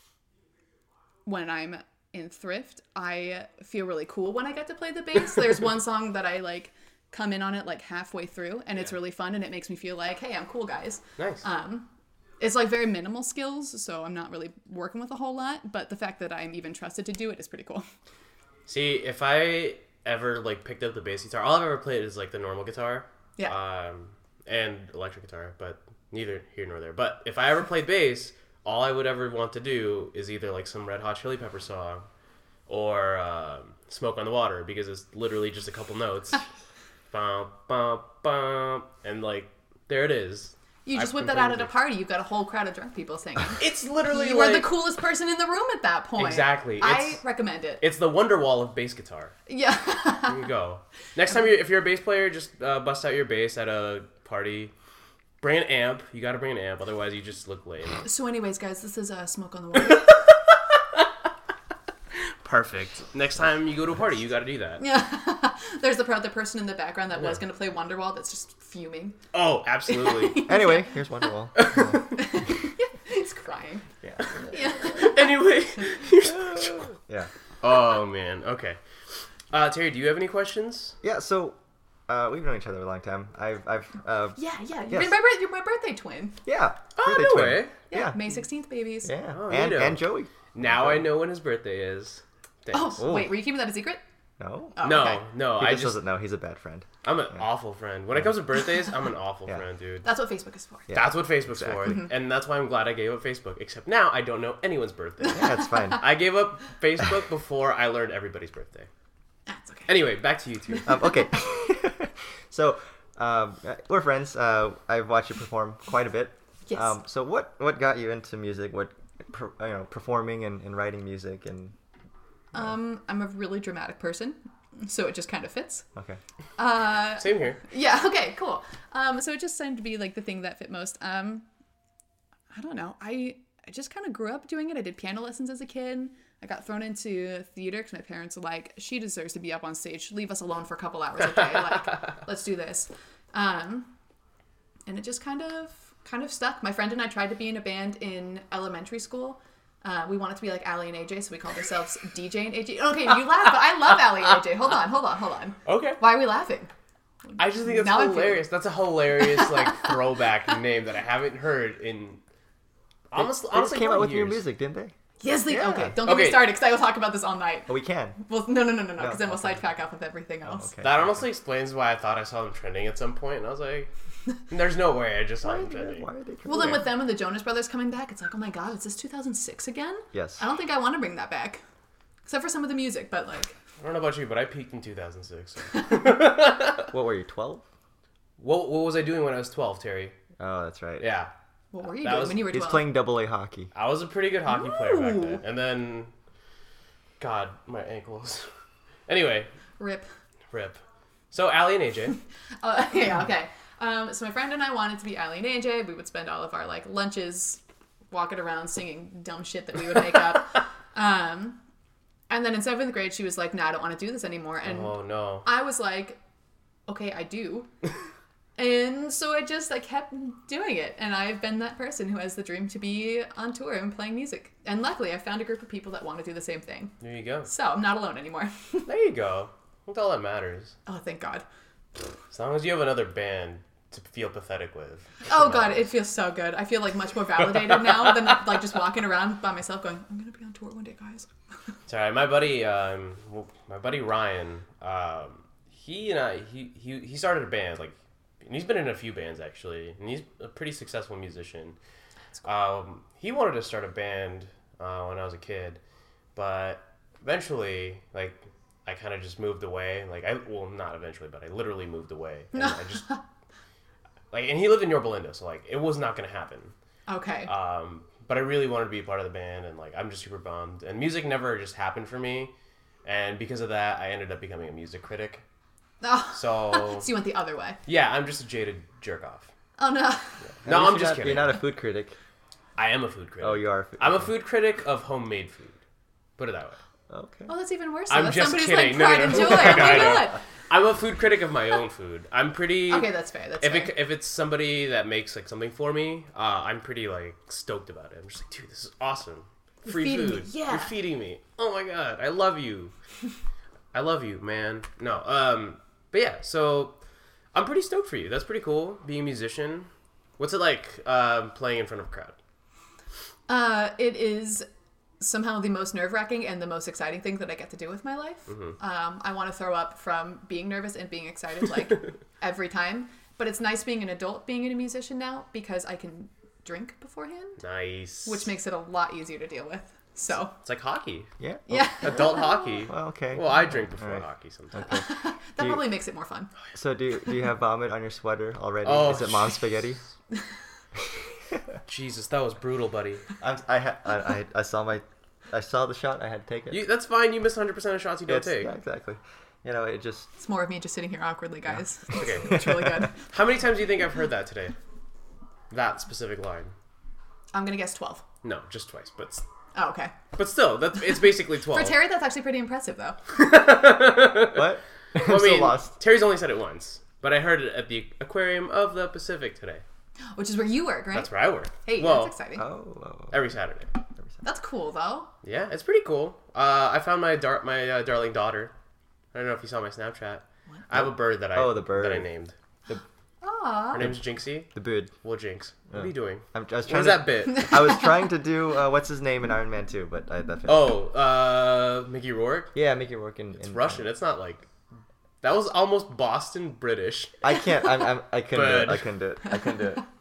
when I'm in thrift, I feel really cool when I get to play the bass. There's one song that I like come in on it like halfway through, and it's really fun, and it makes me feel like, hey, I'm cool, guys. Nice. Um. it's like very minimal skills, so I'm not really working with a whole lot. But the fact that I'm even trusted to do it is pretty cool. See, if I ever like picked up the bass guitar, all I've ever played is like the normal guitar. Yeah. Um, and electric guitar, but neither here nor there. But if I ever played bass, all I would ever want to do is either like some Red Hot Chili Pepper song, or um, "Smoke on the Water" because it's literally just a couple notes, bum bum bum, and like there it is. You just I've whip been that out playing at a music. party, you've got a whole crowd of drunk people singing. It's literally you like are the coolest person in the room at that point. Exactly. I It's- recommend it. it's the wonder wall of bass guitar. yeah. There you go. Next time, you're, if you're a bass player, just uh, bust out your bass at a party. Bring an amp. You got to bring an amp, otherwise you just look lame. so, anyways, guys, this is uh, smoke on the water. Perfect. Next time you go to a party, you got to do that. yeah. There's the proud the person in the background that was gonna play Wonderwall that's just fuming. Oh, absolutely. Anyway, here's Wonderwall. He's crying. yeah. Yeah. anyway. Yeah. oh man. Okay. Uh, Terry, do you have any questions? Yeah. So uh, we've known each other a long time. I've, I've, uh, Yeah, yeah. You're, Yes. my, birth- you're my birthday twin. yeah. Uh, Oh, birthday no twin. way. Yeah. May 16th, babies. Yeah. Oh, you and know. and Joey. Now I know when his birthday is. Oh, Thanks. Oh. wait, were you keeping that a secret? No. Oh, no, okay. no. he I just just doesn't know. He's a bad friend. I'm an awful friend. When it comes to birthdays, I'm an awful friend, dude. That's what Facebook is for. Yeah. Mm-hmm. That's what Facebook's for, and that's why I'm glad I gave up Facebook. Except now I don't know anyone's birthday. Yeah, it's fine. I gave up Facebook before I learned everybody's birthday. That's Ah, okay. Anyway, back to you two. um, okay. so um, uh, we're friends. Uh, I've watched you perform quite a bit. Yes. Um, so what what got you into music? What per, uh, you know, performing and, and writing music and Um, I'm a really dramatic person, so it just kind of fits. okay. Uh, Same here. yeah, okay, cool. Um, so it just seemed to be like the thing that fit most. Um, I don't know. I I just kind of grew up doing it. I did piano lessons as a kid. I got thrown into theater because my parents were like, "She deserves to be up on stage. Leave us alone for a couple hours a day. Like, let's do this." Um, and it just kind of kind of stuck. My friend and I tried to be in a band in elementary school. Uh, we wanted to be like Allie and AJ, so we called ourselves DJ and AJ. Okay, you laugh, but I love Allie and AJ. Hold on, hold on, hold on. Okay. Why are we laughing? I just think that's Now I'm feeling- hilarious. That's a hilarious like throwback name that I haven't heard in almost They honestly just came out probably with new years. music, didn't they? Yes, they Yeah. okay. Don't get me Okay. started because I will talk about this all night. Oh, we can. Well, no, no, no, no, no, because then we'll okay. sidetrack off with everything else. Okay. That honestly explains why I thought I saw them trending at some point, and I was like, "There's no way I just saw Why them are they, trending." why are they Well, then doing with them and the Jonas Brothers coming back, it's like, oh my god, is this 2006 again? Yes. I don't think I want to bring that back, except for some of the music. But like, I don't know about you, but I peaked in 2006. that? What were you, 12? what What was I doing when I was 12, Terry? Oh, that's right. Yeah, what were you That doing was- when you were He's 12? playing double A hockey. I was a pretty good hockey player back Ooh. then, and then, God, my ankles. anyway, Rip. rip. So Allie and AJ. Uh, yeah, okay. Um, so my friend and I wanted to be Ally and AJ. We would spend all of our like lunches walking around singing dumb shit that we would make up. Um, and then in seventh grade, she was like, "No, I don't want to do this anymore." And oh no. I was like, okay, I do. and so I just I kept doing it and I've been that person who has the dream to be on tour and playing music. And luckily I found a group of people that want to do the same thing. There you go. So I'm not alone anymore. There you go. That's all that matters. oh thank God. As long as you have another band to feel pathetic with. Oh god, it feels so good. I feel like much more validated now than like just walking around by myself going, I'm gonna be on tour one day, guys. Sorry, my buddy, um, well, my buddy Ryan, um, he and I, he, he, he started a band, like, and he's been in a few bands actually, and he's a pretty successful musician. Um, he wanted to start a band uh, when I was a kid, but eventually, like, I kind of just moved away. Like, I well, not eventually, but I literally moved away. And I just like, and he lived in Yorba Linda, so like, it was not gonna happen. Okay. Um, but I really wanted to be a part of the band, and like, I'm just super bummed. And music never just happened for me, and because of that, I ended up becoming a music critic. Oh. So so you went the other way. yeah, I'm just a jaded jerk off. Oh no. At No, least I'm you're just not- kidding. You're not a food critic. I am a food critic. Oh, you are. a food- I'm a food critic of homemade food. Put it that way. Okay. Well, that's even worse. I'm That's just somebody's kidding. No, like pride no, and no. joy. Oh I my know. god. I'm a food critic of my own food. I'm pretty. Okay, that's fair. That's if fair. it, if it's somebody that makes like something for me, uh, I'm pretty like stoked about it. I'm just like, dude, this is awesome. Free feeding me, food. yeah. You're feeding me. Oh my god, I love you. I love you, man. No, um, but yeah. So I'm pretty stoked for you. That's pretty cool. Being a musician. What's it like um, playing in front of a crowd? Uh, it is somehow the most nerve wracking and the most exciting thing that I get to do with my life. Mm-hmm. Um, I want to throw up from being nervous and being excited like every time. But it's nice being an adult, being a musician now, because I can drink beforehand, Nice. which makes it a lot easier to deal with. So, it's like hockey. Yeah. yeah, Adult hockey. Well, okay. Well, I drink before All right. hockey sometimes. that you- probably makes it more fun. So do do you have vomit on your sweater already? Oh, Is it mom spaghetti? Jesus, that was brutal, buddy. I'm, I, ha- I I I saw my I saw the shot. I had to take it. You, that's fine. You miss 100% of shots you don't It's- take. Yeah, exactly. You know, it just It's more of me just sitting here awkwardly, guys. Okay. It's really good. How many times do you think I've heard that today? That specific line. I'm gonna guess twelve. No, just twice, but s- Oh, okay. but still, that's it's basically For twelve. Terry, that's actually pretty impressive, though. what? I'm so I mean, lost. Terry's only said it once, but I heard it at the Aquarium of the Pacific today. Which is where you work, right? That's where I work. Hey, well, that's exciting. Oh, oh, every Saturday. That's cool, though. Yeah, it's pretty cool. Uh, I found my dar- my uh, darling daughter. I don't know if you saw my Snapchat. I have a bird that I Oh, the bird. that I named. Aw. Her name's Jinxie. the bud. Well, Jinx, what are you doing? I'm, I was What trying is to, that bit? I was trying to do uh, what's his name in Iron Man 2, but I, that failed. Oh, uh, Mickey Rourke. Yeah, make it work in, in Russian. It's not like that was almost Boston British. I can't. I'm, I'm, I couldn't. Do it. Bud. I couldn't do it. I couldn't do it.